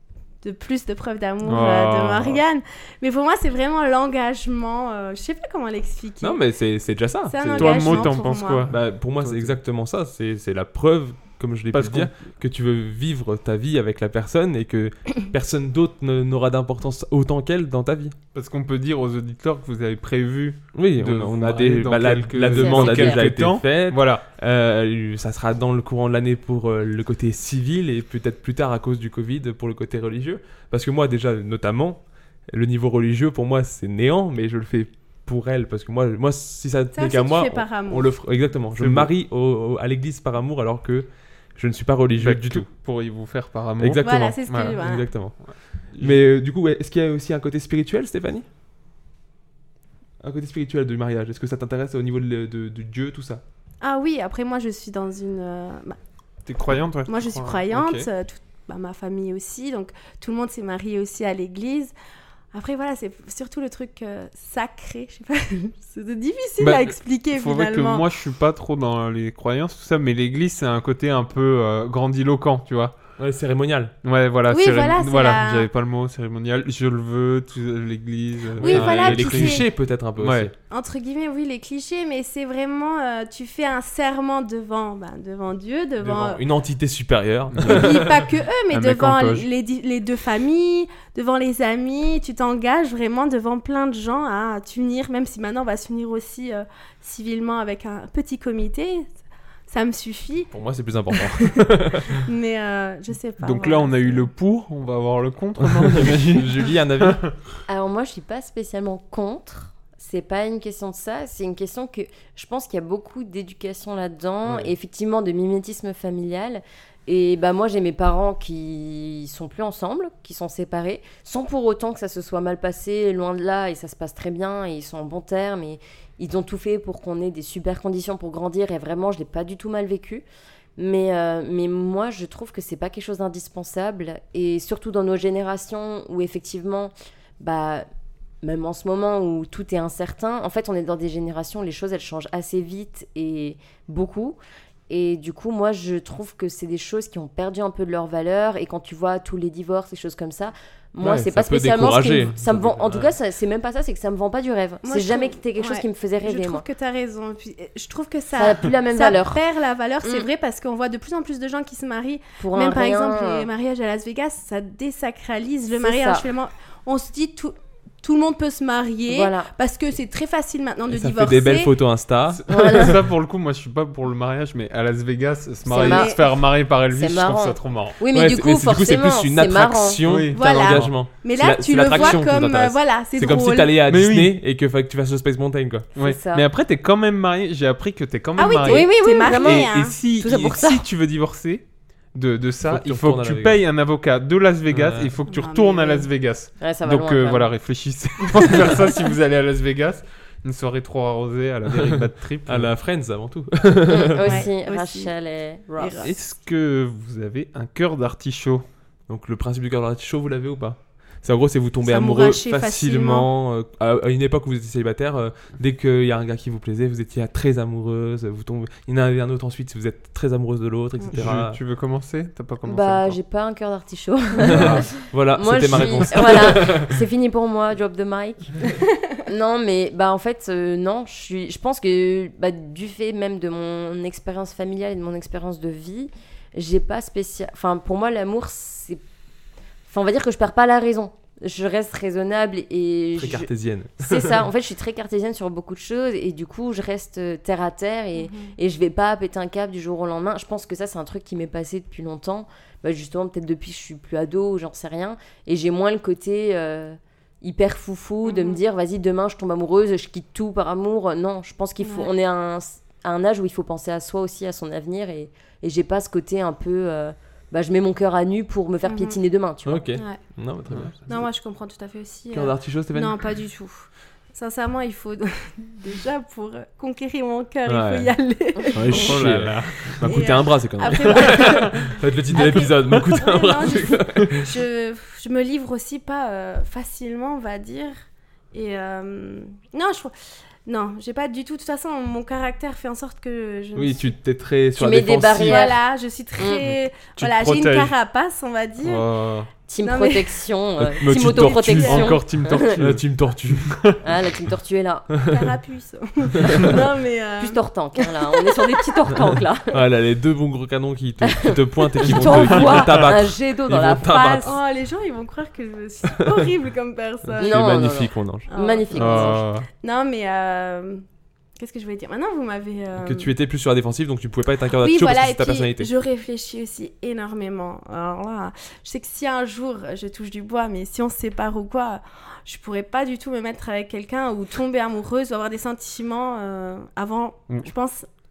de plus de preuves d'amour Oh. euh, de Marianne. Mais pour moi, c'est vraiment l'engagement. euh, je sais pas comment l'expliquer. non mais c'est c'est déjà ça. C'est un C'est- engagement. Toi, Mo, t'en pour penses moi. quoi Bah, pour moi, Toi, c'est t'es- exactement ça. C'est c'est la preuve, comme je l'ai pu Parce le dire, que tu veux vivre ta vie avec la personne et que personne d'autre ne- n'aura d'importance autant qu'elle dans ta vie. Parce qu'on peut dire aux auditeurs que vous avez prévu. Oui, De on, on a voir des, dans bah, la, quelques- la demande dans a déjà quelques été temps. faite. Voilà. Euh, ça sera dans le courant de l'année pour euh, le côté civil et peut-être plus tard à cause du Covid pour le côté religieux. Parce que moi, déjà, notamment, le niveau religieux pour moi c'est néant, mais je le fais pour elle parce que moi, moi si ça Ça, tenait c'est qu'à tu moi, fais par on- amour. on le fera- exactement. Je C'est me beau. marie au- au- à l'église par amour alors que je ne suis pas religieux Bah, du que tout. Pour y vous faire par amour. Exactement. Voilà, c'est ce que Voilà, voilà. Exactement. Mais euh, du coup, ouais, est-ce qu'il y a aussi un côté spirituel, Stéphanie Un côté spirituel du mariage. Est-ce que ça t'intéresse au niveau de, de- de Dieu, tout ça Ah oui, après, moi, je suis dans une. euh, bah, T'es croyante, ouais moi, je suis croyante. Ok. euh, tout- bah, ma famille aussi. Donc, tout le monde s'est marié aussi à l'église. Après, voilà, c'est surtout le truc euh, sacré. Je sais pas. c'est difficile Bah, à expliquer, Il faudrait que finalement. moi je suis pas trop dans les croyances tout ça, mais l'église c'est un côté un peu euh, grandiloquent, tu vois. Ouais, cérémonial. Ouais, voilà. Oui, céré- voilà, c'est la- j'avais pas le mot cérémonial. Je le veux, tout- l'église. euh, Oui, voilà, voilà, et les les puis clichés. clichés peut-être un peu Ouais. aussi. entre guillemets, oui, les clichés, mais c'est vraiment, euh, tu fais un serment devant, ben, devant Dieu, devant, Devant une entité supérieure. et puis pas que eux, mais Un mec en devant toge. les, di- les deux familles, devant les amis, tu t'engages vraiment devant plein de gens à t'unir, même si maintenant on va s'unir aussi euh, civilement avec un petit comité, ça me suffit, Pour moi, c'est plus important. mais euh, je sais pas. Donc là, voilà. on a eu le pour, on va avoir le contre, non, j'imagine. Julie, un avis Alors moi, je suis pas spécialement contre. C'est pas une question de ça, c'est une question que je pense qu'il y a beaucoup d'éducation là-dedans, Ouais. et effectivement de mimétisme familial. Et bah moi, j'ai mes parents qui sont plus ensemble, qui sont séparés, sans pour autant que ça se soit mal passé, loin de là, et ça se passe très bien, et ils sont en bon terme, et ils ont tout fait pour qu'on ait des super conditions pour grandir, et vraiment, je l'ai pas du tout mal vécu. Mais, euh, mais moi, je trouve que c'est pas quelque chose d'indispensable, et surtout dans nos générations où effectivement bah, même en ce moment où tout est incertain, en fait, on est dans des générations, où les choses, elles changent assez vite et beaucoup. Et du coup, moi, je trouve que c'est des choses qui ont perdu un peu de leur valeur. Et quand tu vois tous les divorces, les choses comme ça, moi, Ouais, c'est ça pas peut spécialement ce qui me- décourager. ça me vend. En tout Ouais. cas, ça- c'est même pas ça, c'est que ça me vend pas du rêve. Moi, C'est je jamais trouve- que- quelque chose ouais. qui me faisait Je rêver, trouve moi. que tu as raison. Puis, euh, je trouve que ça, Ça a plus la même ça valeur. perd la valeur. C'est Mm. vrai parce qu'on voit de plus en plus de gens qui se marient Pour un Même par rien, exemple, euh, les mariages à Las Vegas, ça désacralise le C'est mariage. ça. Finalement, on se dit tout. Tout le monde peut se marier. Voilà. Parce que c'est très facile maintenant de Et ça divorcer. fait des belles photos Insta. Voilà. ça pour le coup, moi je suis pas pour le mariage, mais à Las Vegas, se, marier, marrant. se faire marier par Elvis, C'est je marrant. trouve ça trop marrant. Oui, mais Ouais, du c'est- coup, c'est- coup, c'est forcément, plus une c'est marrant. attraction Oui. qu'un Voilà. engagement. Mais C'est là, la- c'est tu le vois l'attraction qui comme. euh, t'intéresse. voilà, c'est C'est drôle. comme si t'allais à Mais oui. Disney et que, fa- que tu fasses le Space Mountain, quoi. Ouais. ça. Mais après, t'es quand même marié. J'ai appris que t'es quand même Ah oui, marié. t'es- Oui, oui, oui, t'es marié, vraiment. Et, hein. et si, Tout ça et pour si ça. tu veux divorcer de, de Faut ça, que tu il faut retournes que à tu Las payes un avocat de Las Vegas Ouais. et il faut que tu Non, mais retournes à oui. Las Vegas. Ouais, Ah, ça va Donc loin, euh, quand même. voilà, réfléchissez avant de faire ça si vous allez à Las Vegas. Une soirée trop arrosée à la Very Bad Trip. À la Friends, avant tout. Mm, aussi, Ouais, aussi. Rachel et Ross. Et Ross. Est-ce que vous avez un cœur d'artichaut Donc, le principe du cœur chaud, vous l'avez ou pas C'est en gros, c'est vous tombez Ça amoureux mouracher facilement. euh, à, à une époque où vous étiez célibataire, euh, dès qu'il y a un gars qui vous plaisait, vous étiez très amoureuse. Vous tombez... Il y en a un autre ensuite, vous êtes très amoureuse de l'autre, etc. Je- Tu veux commencer T'as pas commencé Bah, encore. j'ai pas un cœur d'artichaut. Voilà, Moi, Ah, c'était ma je suis- réponse. voilà, c'est fini pour moi, drop the mic. non, mais bah en fait, euh, non, je suis, je pense que bah, du fait même de mon expérience familiale et de mon expérience de vie, j'ai pas spécial. Enfin, pour moi, l'amour, c'est. Enfin, on va dire que je perds pas la raison. Je reste raisonnable et Très je- cartésienne. c'est ça. En fait, je suis très cartésienne sur beaucoup de choses et du coup, je reste euh, terre à terre et, Mhm. et je vais pas péter un câble du jour au lendemain. Je pense que ça, c'est un truc qui m'est passé depuis longtemps. Bah, justement, peut-être depuis que je suis plus ado ou j'en sais rien. Et j'ai moins le côté euh, hyper foufou de me Mhm. dire, vas-y, demain, je tombe amoureuse, je quitte tout par amour. Non, je pense qu'il faut. Ouais. On est à un, à un âge où il faut penser à soi aussi, à son avenir. Et, et j'ai pas ce côté un peu. euh, bah, je mets mon cœur à nu pour me faire Mhm. piétiner demain, tu vois. Ok. Ouais. Ah. Non, mais très bien. Non, moi, je comprends tout à fait aussi. Cœur euh, d'artichaut, Stéphanie Non, pas du tout. Sincèrement, il faut déjà pour euh, conquérir mon cœur, il Ouais. faut y aller. Ouais, chier. Oh là là. M'a Et, coûté euh, un bras, c'est quand même. Après, voilà. Ça va être le titre de Après- l'épisode, m'a coûté un bras. Non, je, je, je me livre aussi pas euh, facilement, on va dire. Et euh, non, je trouve- Non, j'ai pas du tout. De toute façon, mon caractère fait en sorte que je. ne Oui, suis- tu t'es très sur la mets des défensive. barrières. Voilà, je suis très. Tu te Voilà, j'ai une protèges. carapace, on va dire. Oh. Team Non, mais- protection, euh, Me team tu autoprotection. Encore Team La Tortue. Euh, team tortue. Ah, la team tortue est là. Carapuce. non, mais. euh, Plus tortank, hein, là. On est sur des petits tortanks, là. Ah là, les deux bons gros canons qui te, qui te pointent et qui Ils vont te qui vont t'envoient un t'abattre. jet d'eau Ils dans vont la t'abattre. face. Oh, les gens, ils vont croire que je suis horrible comme personne. Non, C'est magnifique, mon ange. Ah. Magnifique. Oh. Non, mais. euh, Qu'est-ce que je voulais dire Maintenant, vous m'avez. euh, Que tu étais plus sur la défensive, donc tu pouvais pas être un cœur Oui, d'artichaut voilà, parce que et c'est ta puis personnalité. je réfléchis aussi énormément. Alors là, je sais que si un jour euh, je touche du bois, mais si on se sépare ou quoi, je pourrais pas du tout me mettre avec quelqu'un ou tomber amoureuse ou avoir des sentiments euh, avant, Mm. je pense.